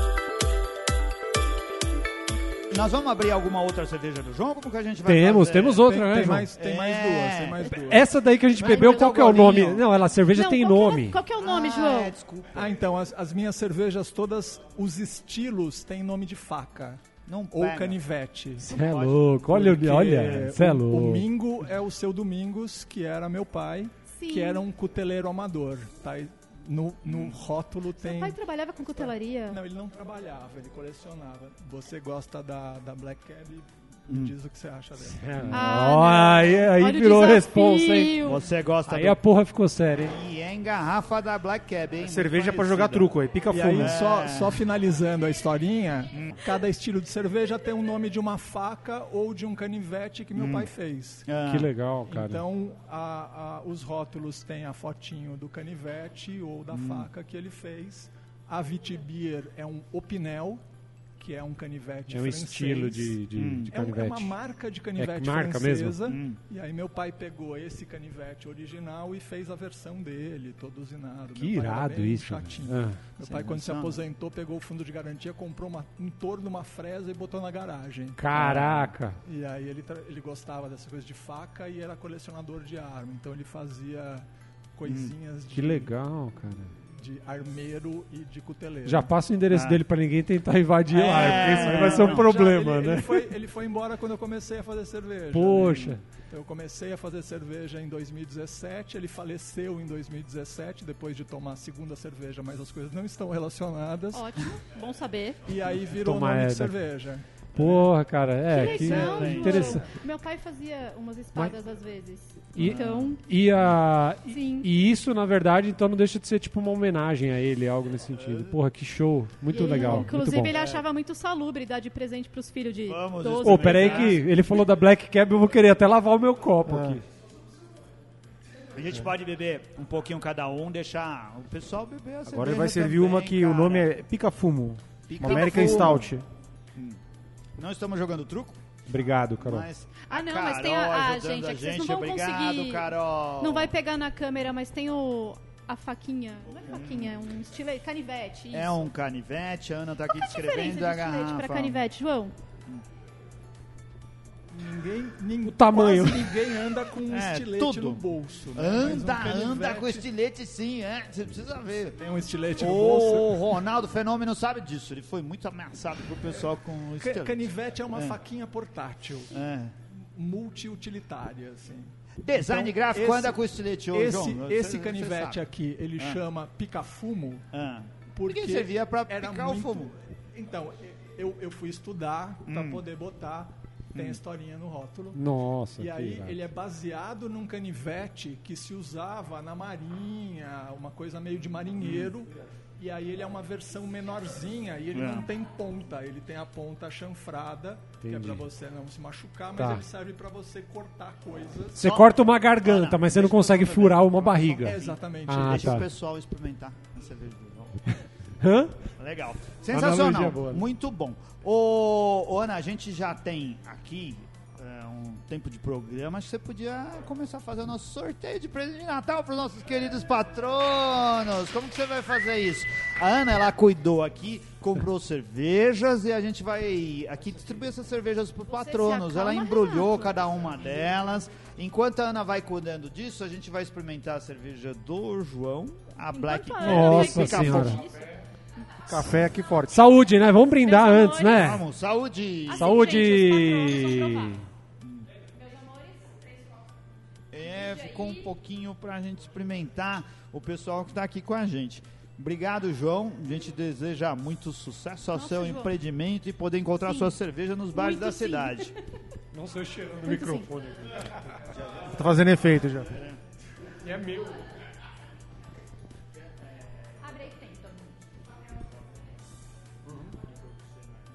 Nós vamos abrir alguma outra cerveja do João? Como que a gente vai Temos, fazer? temos outra, tem, né, tem João? mais, tem mais É. duas, tem mais duas. Essa daí que a gente Vai bebeu, inventar qual o que é o nome? golinho. Não, ela, a cerveja um Não, tem qual que é- nome. Qual que é o nome, Ah, João? é, desculpa. Ah, então, as, as minhas cervejas todas, os estilos têm nome de faca. Não Ou pega. canivete. Você é louco, olha, Porque olha, você é o, louco. o Mingo é o seu Domingos, que era meu pai, Sim. que era um cuteleiro amador. Tá? E No, no rótulo Seu tem... pai trabalhava com cutelaria? Não, ele não trabalhava, ele colecionava. Você gosta da, da Black Cab, Hum. me diz o que você acha dela. É. Ah, Ó, não. aí, aí Olha o virou desafio. responsa, hein? Você gosta Aí é do... a porra ficou séria, hein? E é em garrafa da Black Cab, hein? Cerveja Muito é pra né? jogar parecida. truco aí, pica E fogo. aí, só, só finalizando a historinha, cada estilo de cerveja tem o nome de uma faca ou de um canivete que meu pai fez. Ah, Que legal, Hum. cara. Então, a- a- os rótulos têm a fotinho do canivete ou da Hum. faca que ele fez. A Vitibier é um opinel, que é um canivete é um francês. estilo de, de, de É, um- é uma canivete. marca de canivete É marca francesa. mesmo? Hum. E aí meu pai pegou esse canivete original e fez a versão dele, todo usinado. que Meu pai era irado bem isso. Chatinho. velho. Ah. Meu pai, quando se noção. aposentou, pegou o fundo de garantia, comprou uma, um torno, uma fresa e botou na garagem. Ah, caraca. E aí ele, tra- ele gostava dessa coisa de faca e era colecionador de arma. Então ele fazia coisinhas Que de, legal, cara. de armeiro e de cuteleiro. Já passa o endereço Ah. dele pra ninguém tentar invadir lá, É, porque isso aí vai ser um não, problema, Já, ele, né? Ele foi, ele foi embora quando eu comecei a fazer cerveja. né? Poxa. Eu comecei a fazer cerveja em 2017, ele faleceu em 2017, depois de tomar a segunda cerveja, mas as coisas não estão relacionadas. Ótimo, bom saber. E aí virou Tomar nome é da- de cerveja. Porra, cara, é. que Que legal, João. interessante. Meu pai fazia umas espadas às vezes. E- Então, E, a, sim. e isso, na verdade, então não deixa de ser tipo uma homenagem a ele, algo nesse sentido. Porra, que show. Muito Ele- legal. Inclusive, muito bom. ele é achava muito salubre dar de presente pros filhos de Vamos 12. Ô, peraí que ele falou da Black Cab, eu vou querer até lavar o meu copo aqui. A gente pode beber um pouquinho cada um, deixar o pessoal beber a cerveja Agora ele vai servir uma que o nome é pica fumo. Uma é American fogo. Stout. Não estamos jogando truco, Obrigado, Carol. mas. Ah, a não, mas tem a- Carol ah, ajudando gente, a é que vocês não vão Obrigado, conseguir- Carol. Não vai pegar na câmera, mas tem o a faquinha. Não é faquinha, é um estilete, canivete. É isso. um canivete, a Ana tá aqui Qual que é a diferença descrevendo de a estilete garrafa. para canivete, João? Ninguém, nin- O tamanho. quase ninguém anda com um É, estilete tudo. no bolso. né? Mas um Anda, anda canivete- com estilete sim, é, você precisa ver. Tem um estilete no bolso. O Ronaldo Fenômeno sabe disso, ele foi muito ameaçado pro pessoal com Ca- estilete. Canivete é uma É. faquinha portátil, É. multiutilitária, assim. Design Então, gráfico esse- anda com estilete, ô esse João. esse você- você canivete sabe. aqui, ele chama pica-fumo Ah. porque Porque servia pra era picar o muito- fumo. Hum. Então, eu, eu fui estudar pra poder botar, tem a historinha no rótulo. Nossa, E que aí irado. ele é baseado num canivete que se usava na marinha, uma coisa meio de marinheiro. E aí ele é uma versão menorzinha e ele Hum. É. não tem ponta, ele tem a ponta chanfrada, que é Entendi. pra você não se machucar, mas Tá. ele serve pra você cortar coisas. Você corta uma garganta, Não, mas você não deixa eu consegue ver. furar uma É barriga. exatamente. Ah, isso. Deixa o tá. pessoal experimentar a cerveja do João. Hã? Legal. Analogia Sensacional. boa, né? Muito bom. Ô, ô, Ana, a gente já tem aqui é, um tempo de programa. Acho que você podia começar a fazer o nosso sorteio de presente de Natal para os nossos queridos patronos. Como que você vai fazer isso? A Ana, ela cuidou aqui, comprou cervejas e a gente vai aqui distribuir essas cervejas para patronos. se acalma, Ela embrulhou Renato. cada uma delas. Enquanto a Ana vai cuidando disso, a gente vai experimentar a cerveja do João, a Então Black Enquanto a Cat, Ana Nossa vai explicar Senhora. sobre isso, Café aqui forte. Saúde, né? Vamos brindar Meus antes, né? Vamos, saúde! Assim, gente, os patronos Saúde! vão provar. É, ficou um pouquinho pra gente experimentar o pessoal que tá aqui com a gente. Obrigado, João. A gente deseja muito sucesso ao Nossa, seu João. empreendimento e poder encontrar Sim. sua cerveja nos bares Muito da sim. cidade. Nossa, eu cheirando o Muito sim. Tá fazendo efeito já. É meu. Abre aí que tem, todo mundo.